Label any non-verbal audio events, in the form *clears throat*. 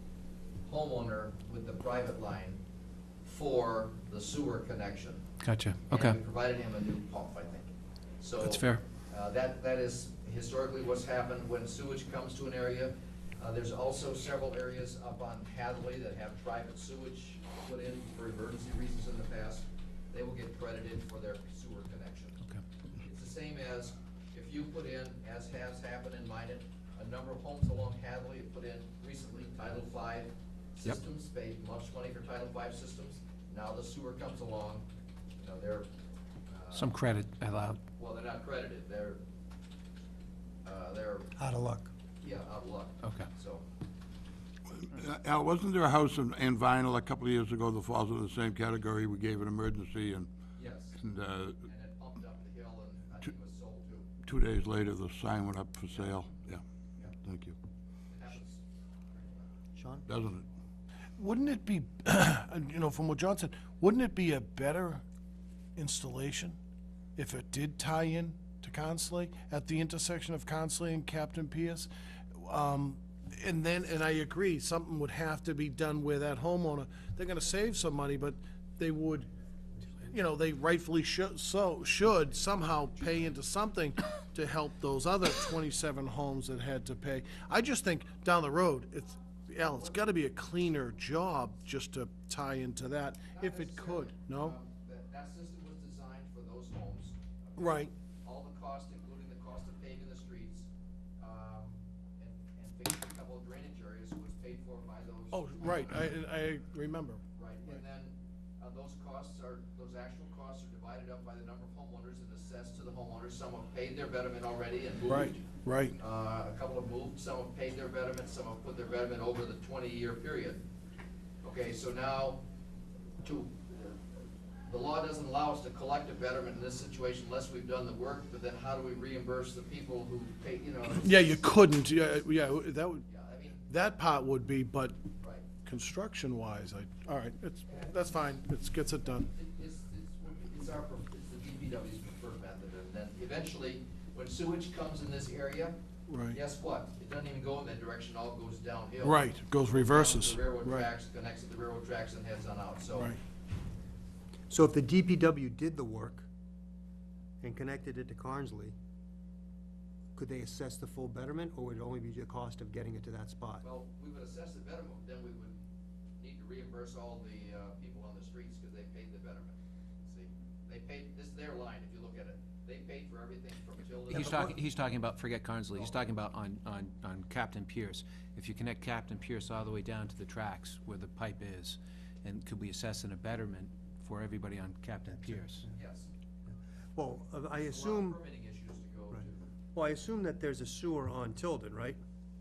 homeowner with the private line for the sewer connection. Gotcha, And okay, we provided him a new pump, I think. So. that's fair. Uh, That, that is historically what's happened when sewage comes to an area. Uh, There's also several areas up on Hathaway that have private sewage put in for emergency reasons in the past. They will get credited for their sewer connection. Okay, It's the same as if you put in, as has happened in Minot, a number of homes along Hadley have put in recently Title V Yep. systems, paid much money for Title V systems. Now the sewer comes along, you know, they're. uh, Some credit allowed. well, they're not credited, they're, uh, they're, out of luck. yeah, out of luck. Okay. So, Al, wasn't there a house in in Vinyl a couple of years ago that falls in the same category? We gave an emergency and, yes, and uh, and it pumped up the hill and I think it was sold too. two days later, the sign went up for sale. Yeah, thank you. It happens. Sean? Doesn't it? Wouldn't it be, *clears throat* and, you know, from what John said, wouldn't it be a better installation if it did tie in to Consley at the intersection of Consley and Captain Pierce? Um, and then, and I agree, something would have to be done where that homeowner, they're gonna save some money, but they would, you know, they rightfully should, so, should somehow pay into something to help those other twenty-seven homes that had to pay. I just think down the road, it's, Al, it's gotta be a cleaner job just to tie into that, if it could, no? Um, That, that system was designed for those homes. Right. All the costs, including the cost of paving the streets, um, and, and fixing a couple of drainage areas was paid for by those. Oh, right, I, I remember. Right, and then, uh, those costs are, those actual costs are divided up by the number of homeowners and assessed to the homeowners. Some have paid their betterment already and moved. Right, right. Uh, a couple have moved, some have paid their betterment, some have put their betterment over the twenty-year period. Okay, so now, to, the law doesn't allow us to collect a betterment in this situation unless we've done the work, but then how do we reimburse the people who pay, you know? Yeah, you couldn't, yeah, yeah, that would, Yeah, I mean, that part would be, but right, construction-wise, I, all right, it's, that's fine, it gets it done. It- it's, it's, it's our, pref- it's the DPW's preferred method, and then eventually, when sewage comes in this area, Right. guess what? It doesn't even go in that direction, all goes downhill. Right, goes reverses, The railroad right, tracks, connects to the railroad tracks and heads on out, so. right. So if the DPW did the work and connected it to Carnsley, could they assess the full betterment, or would it only be the cost of getting it to that spot? Well, we would assess the betterment, then we would need to reimburse all the, uh, people on the streets because they paid the betterment. See, they paid, this is their line, if you look at it. They paid for everything from Tilden. He's talking, he's talking about, forget Carnsley, he's talking about on, on, on Captain Pierce. If you connect Captain Pierce all the way down to the tracks where the pipe is, and could we assess an abatement for everybody on Captain Pierce? Yes. Well, uh, I Allow assume, Permitting issues to go to, Right. well, I assume that there's a sewer on Tilden, right?